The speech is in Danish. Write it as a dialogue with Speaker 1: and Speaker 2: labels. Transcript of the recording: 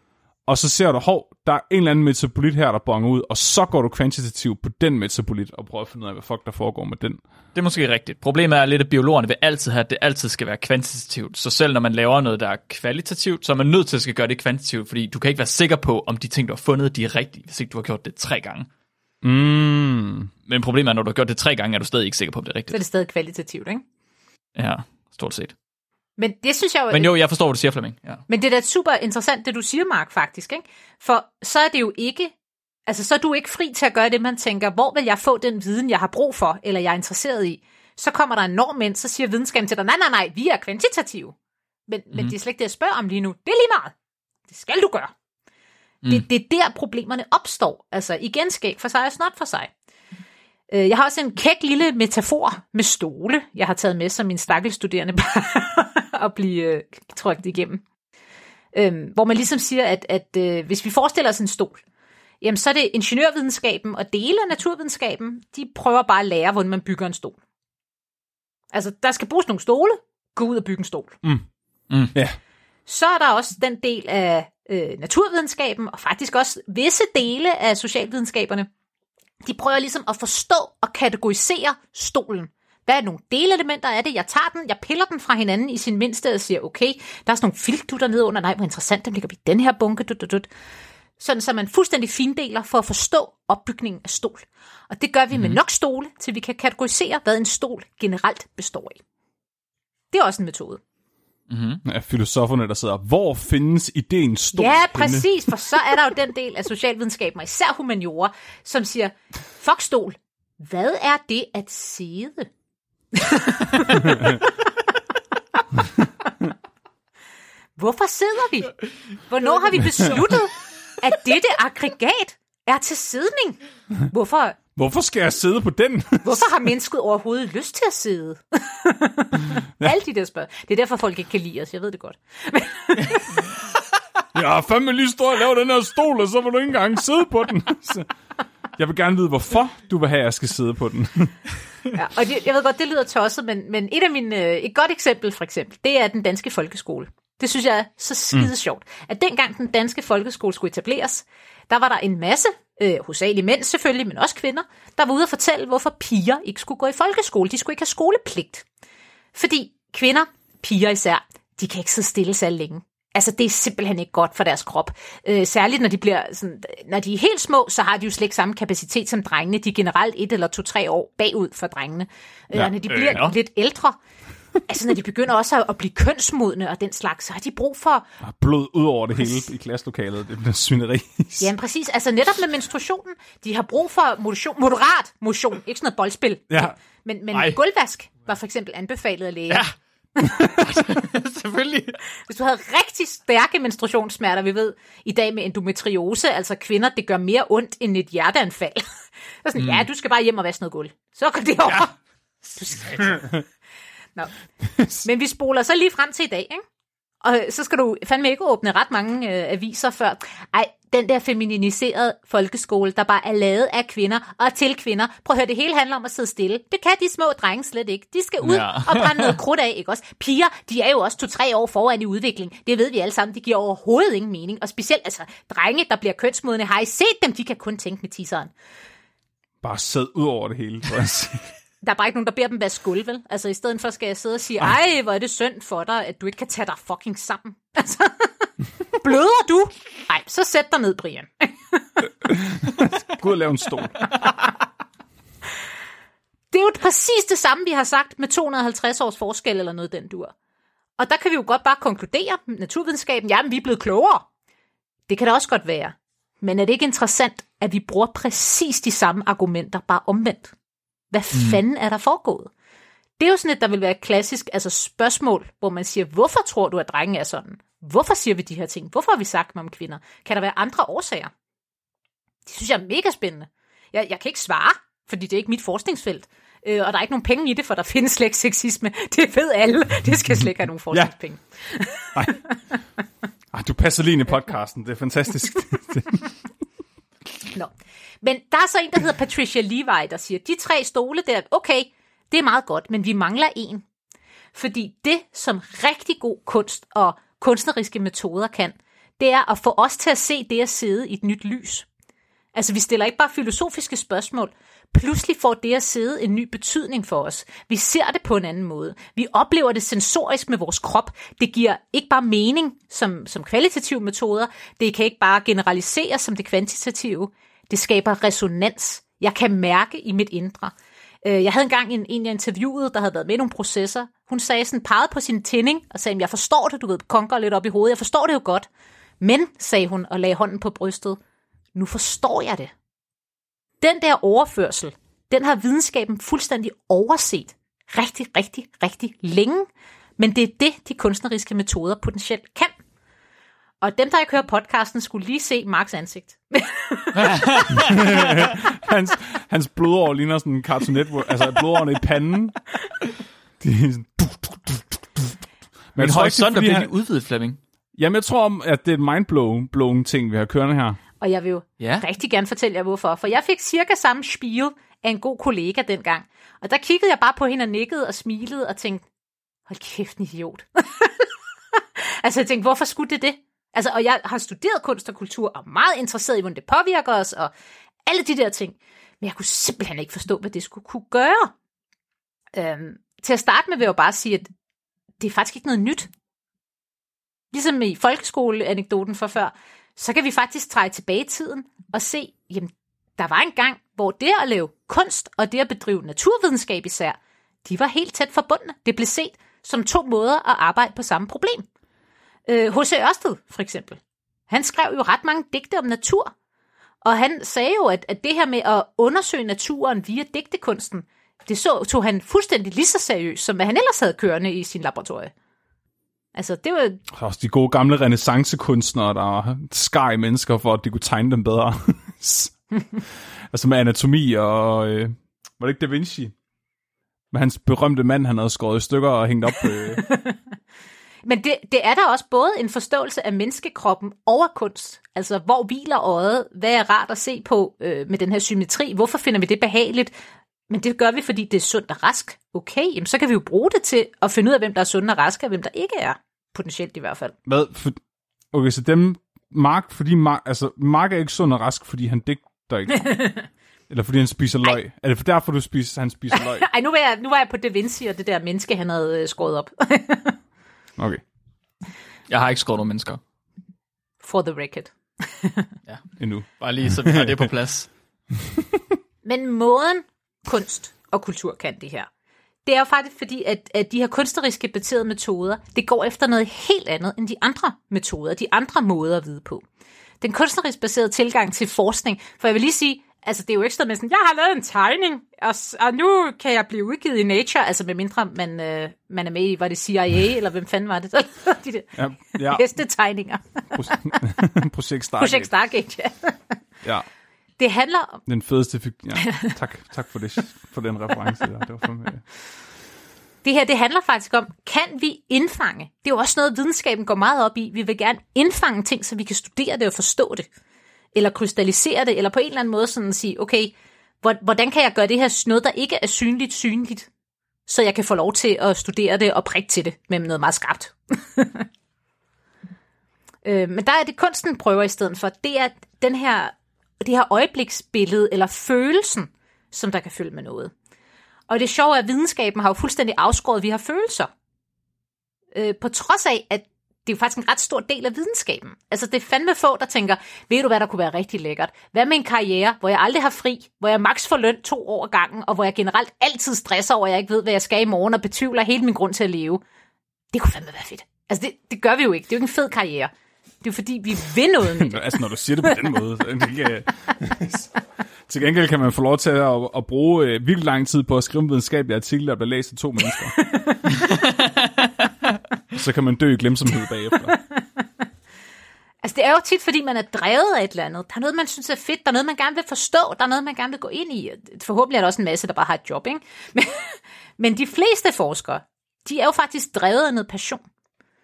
Speaker 1: Og så ser du, hov, der er en eller anden metabolit her, der bonger ud, og så går du kvantitativt på den metabolit, og prøver at finde ud af, hvad fuck der foregår med den.
Speaker 2: det er måske rigtigt. Problemet er lidt, at biologerne vil altid have, at det altid skal være kvantitativt. Så selv når man laver noget, der er kvalitativt, så er man nødt til at skal gøre det kvantitativt, fordi du kan ikke være sikker på, om de ting, du har fundet, de er rigtige, hvis ikke du har gjort det tre gange.
Speaker 1: Mm.
Speaker 2: Men problemet er, når du har gjort det tre gange, er du stadig ikke sikker på, om det er
Speaker 3: Så er
Speaker 2: rigtigt.
Speaker 3: det stadig kvalitativt, ikke?
Speaker 2: Ja, stort set.
Speaker 3: Men det synes jeg jo...
Speaker 2: Men jo, jeg forstår, hvad du siger, Flemming. Ja.
Speaker 3: Men det er da super interessant, det du siger, Mark, faktisk. Ikke? For så er det jo ikke... Altså, så er du ikke fri til at gøre det, man tænker, hvor vil jeg få den viden, jeg har brug for, eller jeg er interesseret i? Så kommer der en norm ind, så siger videnskaben til dig, nej, nej, nej, vi er kvantitative. Men, mm. men det er slet ikke det, jeg spørger om lige nu. Det er lige meget. Det skal du gøre. Mm. Det, det er der, problemerne opstår. Altså, igen skæg for sig og snot for sig. Øh, Jeg har også en kæk lille metafor med stole, jeg har taget med som min stakkelstuderende at blive øh, trykt igennem. Øhm, hvor man ligesom siger, at, at øh, hvis vi forestiller os en stol, jamen så er det ingeniørvidenskaben og dele af naturvidenskaben, de prøver bare at lære, hvordan man bygger en stol. Altså, der skal bruges nogle stole, gå ud og bygge en stol.
Speaker 1: Ja.
Speaker 3: Så er der også den del af øh, naturvidenskaben, og faktisk også visse dele af socialvidenskaberne, de prøver ligesom at forstå og kategorisere stolen. Hvad er nogle delelementer af det? Jeg tager den, jeg piller den fra hinanden i sin mindste og siger, okay, der er sådan nogle filtdutter nede under, nej, hvor interessant, dem ligger vi i den her bunke, dut, dut, dut. Sådan, så man fuldstændig findeler for at forstå opbygningen af stol. Og det gør vi mm. med nok stole, til vi kan kategorisere, hvad en stol generelt består af. Det er også en metode.
Speaker 1: Af filosoferne, der sidder, hvor findes ideen stol
Speaker 3: Ja, præcis, for så er der jo den del af socialvidenskaben, og især humaniora, som siger, fuck stol, hvad er det at sidde? Hvorfor sidder vi? Hvornår har vi besluttet, at dette aggregat er til sidning? Hvorfor,
Speaker 1: Hvorfor skal jeg sidde på den?
Speaker 3: hvorfor har mennesket overhovedet lyst til at sidde? Alle de der spørgsmål. Det er derfor, folk ikke kan lide os, jeg ved det godt.
Speaker 1: jeg har fandme lige stået og lavet den her stol, og så vil du ikke engang sidde på den. Så jeg vil gerne vide, hvorfor du vil have, at jeg skal sidde på den.
Speaker 3: Ja, og det, jeg ved godt, det lyder tosset, men, men et af mine, øh, et godt eksempel for eksempel, det er den danske folkeskole. Det synes jeg er så skide mm. sjovt. At dengang den danske folkeskole skulle etableres, der var der en masse, øh, hovedsageligt mænd selvfølgelig, men også kvinder, der var ude at fortælle, hvorfor piger ikke skulle gå i folkeskole. De skulle ikke have skolepligt. Fordi kvinder, piger især, de kan ikke sidde stille særlig længe. Altså, det er simpelthen ikke godt for deres krop. Øh, særligt, når de, bliver sådan, når de er helt små, så har de jo slet ikke samme kapacitet som drengene. De er generelt et eller to-tre år bagud for drengene. Øh,
Speaker 1: Ja,
Speaker 3: og når de
Speaker 2: øh,
Speaker 3: bliver
Speaker 2: nå.
Speaker 3: lidt ældre, altså når de begynder også at, at blive kønsmodne og den slags, så har de brug for,
Speaker 1: Der er blod ud over det hele i klasselokalet. Det bliver svineri.
Speaker 3: ja, præcis, altså netop med menstruationen, de har brug for motion, moderat motion, ikke sådan noget boldspil.
Speaker 1: Ja.
Speaker 3: Men, men
Speaker 2: Ej.
Speaker 3: gulvvask var for eksempel anbefalet af læger.
Speaker 2: Ja. Selvfølgelig.
Speaker 3: Hvis du havde rigtig stærke menstruationssmerter, vi ved i dag med endometriose, altså kvinder, det gør mere ondt end et hjerteanfald. Så sådan, mm. ja, du skal bare hjem og vaske noget gulv. Så går det over. Ja. Du skal... Nå. Men vi spoler så lige frem til i dag, ikke? Og så skal du fandme ikke åbne ret mange øh, aviser før. Ej, den der femininiserede folkeskole, der bare er lavet af kvinder og til kvinder. Prøv at høre, det hele handler om at sidde stille. Det kan de små drenge slet ikke. De skal ud
Speaker 2: Ja.
Speaker 3: ja. og brænde noget krudt af, ikke også? Piger, de er jo også to-tre år foran i udvikling. Det ved vi alle sammen. Det giver overhovedet ingen mening. Og specielt, altså, drenge, der bliver kønsmodne, har I set dem? De kan kun tænke med tisseren.
Speaker 1: Bare sæd ud over det hele, tror jeg.
Speaker 3: Der er bare ikke nogen, der beder dem vaske gulv, vel? Altså, i stedet for skal jeg sidde og sige, ej, hvor er det synd for dig, at du ikke kan tage dig fucking sammen. Altså, bløder du? Nej, så sæt dig ned, Brian.
Speaker 1: Gå ud og lave en stol.
Speaker 3: Det er jo præcis det samme, vi har sagt med 250 års forskel eller noget den dur. Og der kan vi jo godt bare konkludere, naturvidenskaben, jamen vi er blevet klogere. Det kan det også godt være. Men er det ikke interessant, at vi bruger præcis de samme argumenter, bare omvendt? Hvad mm. fanden er der foregået? Det er jo sådan et, der vil være et klassisk altså spørgsmål, hvor man siger, hvorfor tror du, at drenge er sådan? Hvorfor siger vi de her ting? Hvorfor har vi sagt dem om kvinder? Kan der være andre årsager? Det synes jeg er mega spændende. Jeg, jeg kan ikke svare, fordi det er ikke mit forskningsfelt. Øh, og der er ikke nogen penge i det, for der findes slet ikke sexisme. Det ved alle. Det skal slet ikke have nogen forskningspenge.
Speaker 1: Nej. Ej, du passer lige ind i podcasten. Det er fantastisk.
Speaker 3: Nå. Men der er så en, der hedder Patricia Levi, der siger, de tre stole der, okay, det er meget godt, men vi mangler en. Fordi det, som rigtig god kunst og kunstneriske metoder kan, det er at få os til at se det at sidde i et nyt lys. Altså, vi stiller ikke bare filosofiske spørgsmål. Pludselig får det at sidde en ny betydning for os. Vi ser det på en anden måde. Vi oplever det sensorisk med vores krop. Det giver ikke bare mening som, som kvalitative metoder. Det kan ikke bare generaliseres som det kvantitative. Det skaber resonans. Jeg kan mærke i mit indre. Øh, jeg havde engang en, en, jeg interviewede, der havde været med i nogle processer. Hun sagde sådan, pegede på sin tænding og sagde, jeg forstår det, du ved, konker lidt op i hovedet. Jeg forstår det jo godt. Men, sagde hun og lagde hånden på brystet, nu forstår jeg det. Den der overførsel, den har videnskaben fuldstændig overset rigtig, rigtig, rigtig længe. Men det er det, de kunstneriske metoder potentielt kan. Og dem, der ikke hører podcasten, skulle lige se Marks ansigt.
Speaker 1: hans, hans blodår ligner sådan en Cartoon Network, altså blodårene i panden. De er sådan, du, du, du, du, du.
Speaker 2: Men
Speaker 1: jeg tror ikke, det er,
Speaker 2: virkelig
Speaker 1: han-
Speaker 2: udvidet, Flemming.
Speaker 1: Jamen, jeg tror, om, at det er et mindblowing ting, vi har kørende her.
Speaker 3: Og jeg vil jo
Speaker 2: Ja.
Speaker 3: rigtig gerne fortælle jer, hvorfor. For jeg fik cirka samme spiel af en god kollega dengang. Og der kiggede jeg bare på hende og nikkede og smilede og tænkte, hold kæft, en idiot. altså jeg tænkte, hvorfor skulle det det? Altså, og jeg har studeret kunst og kultur og er meget interesseret i, hvordan det påvirker os og alle de der ting. Men jeg kunne simpelthen ikke forstå, hvad det skulle kunne gøre. Øhm, til at starte med vil jeg jo bare sige, at det er faktisk ikke noget nyt. Ligesom i folkeskoleanekdoten for før, så kan vi faktisk træde tilbage i tiden og se, jamen, der var en gang, hvor det at lave kunst og det at bedrive naturvidenskab især, de var helt tæt forbundne. Det blev set som to måder at arbejde på samme problem. Øh, H.C. Ørsted, for eksempel. Han skrev jo ret mange digte om natur. Og han sagde jo, at, at det her med at undersøge naturen via digtekunsten, det så, tog han fuldstændig lige så seriøst, som hvad han ellers havde kørende i sin laboratorie. Altså, det var,
Speaker 1: Og Også de gode gamle renaissancekunstnere, der skar i mennesker, for at de kunne tegne dem bedre. altså med anatomi og... Øh, var det ikke Da Vinci? Med hans berømte mand, han havde skåret i stykker og hængt op. Øh.
Speaker 3: Men det, det er der også både en forståelse af menneskekroppen af kunst. Altså, hvor hviler øjet? Hvad er rart at se på øh, med den her symmetri? Hvorfor finder vi det behageligt? Men det gør vi, fordi det er sundt og rask. Okay, jamen, så kan vi jo bruge det til at finde ud af, hvem der er sund og rask, og hvem der ikke er. Potentielt i hvert fald.
Speaker 1: Hvad? For, okay, så dem... Mark, fordi Mark, altså, Mark er ikke sund og rask, fordi han digter ikke. Eller fordi han spiser løg. Er det for derfor, du spiser, han spiser løg?
Speaker 3: Ej, nu var, jeg, nu var jeg på Da Vinci og det der menneske, han havde øh, skåret op.
Speaker 1: Okay,
Speaker 2: Jeg har ikke skåret nogen mennesker.
Speaker 3: For the record.
Speaker 1: endnu.
Speaker 2: Bare lige så vi har det på plads.
Speaker 3: Men måden kunst og kultur kan det her, det er jo faktisk fordi, at, at de her kunstneriske baserede metoder, det går efter noget helt andet end de andre metoder, de andre måder at vide på. Den kunstnerisk baserede tilgang til forskning, for jeg vil lige sige, altså det er jo ikke sådan med sådan, jeg har lavet en tegning, og, og nu kan jeg blive udgivet i Nature, altså med mindre man, øh, man er med i, var det CIA, eller hvem fanden var det, der de der
Speaker 1: Ja, ja.
Speaker 3: hestetegninger.
Speaker 1: Pro- projekt Stargate.
Speaker 3: Projekt Stargate, ja.
Speaker 1: Ja,
Speaker 3: Det handler om,
Speaker 1: den fedeste fik... Ja, tak, tak for, det, for den reference der. Det var fandme...
Speaker 3: Det her, det handler faktisk om, kan vi indfange? Det er jo også noget, videnskaben går meget op i. Vi vil gerne indfange ting, så vi kan studere det og forstå det. Eller krystallisere det, eller på en eller anden måde sådan sige, okay, hvor- hvordan kan jeg gøre det her noget, der ikke er synligt synligt, så jeg kan få lov til at studere det og prikke til det med noget meget skarpt. øh, men der er det kunsten prøver i stedet for. Det er den her, det her øjebliksbillede, eller følelsen, som der kan følge med noget. Og det sjove er, at videnskaben har jo fuldstændig afskåret, at vi har følelser. Øh, på trods af, at det er jo faktisk en ret stor del af videnskaben. Altså, det er fandme få, der tænker, ved du hvad, der kunne være rigtig lækkert? Hvad med en karriere, hvor jeg aldrig har fri, hvor jeg maks får løn to år ad gangen, og hvor jeg generelt altid stresser over, at jeg ikke ved, hvad jeg skal i morgen, og betvivler hele min grund til at leve? Det kunne fandme være fedt. Altså, det, det gør vi jo ikke. Det er jo ikke en fed karriere. Det er fordi, vi vil noget med det.
Speaker 1: Altså, når du siger det på den måde, det ikke... Til gengæld kan man få lov til at, at bruge øh, virkelig lang tid på at skrive en videnskabelig artikel, der bliver læst af to mennesker. Så kan man dø i glemsomhed bagefter.
Speaker 3: Altså, det er jo tit, fordi man er drevet af et eller andet. Der er noget, man synes er fedt. Der er noget, man gerne vil forstå. Der er noget, man gerne vil gå ind i. Forhåbentlig er der også en masse, der bare har et job, ikke? Men, men de fleste forskere, de er jo faktisk drevet af noget passion.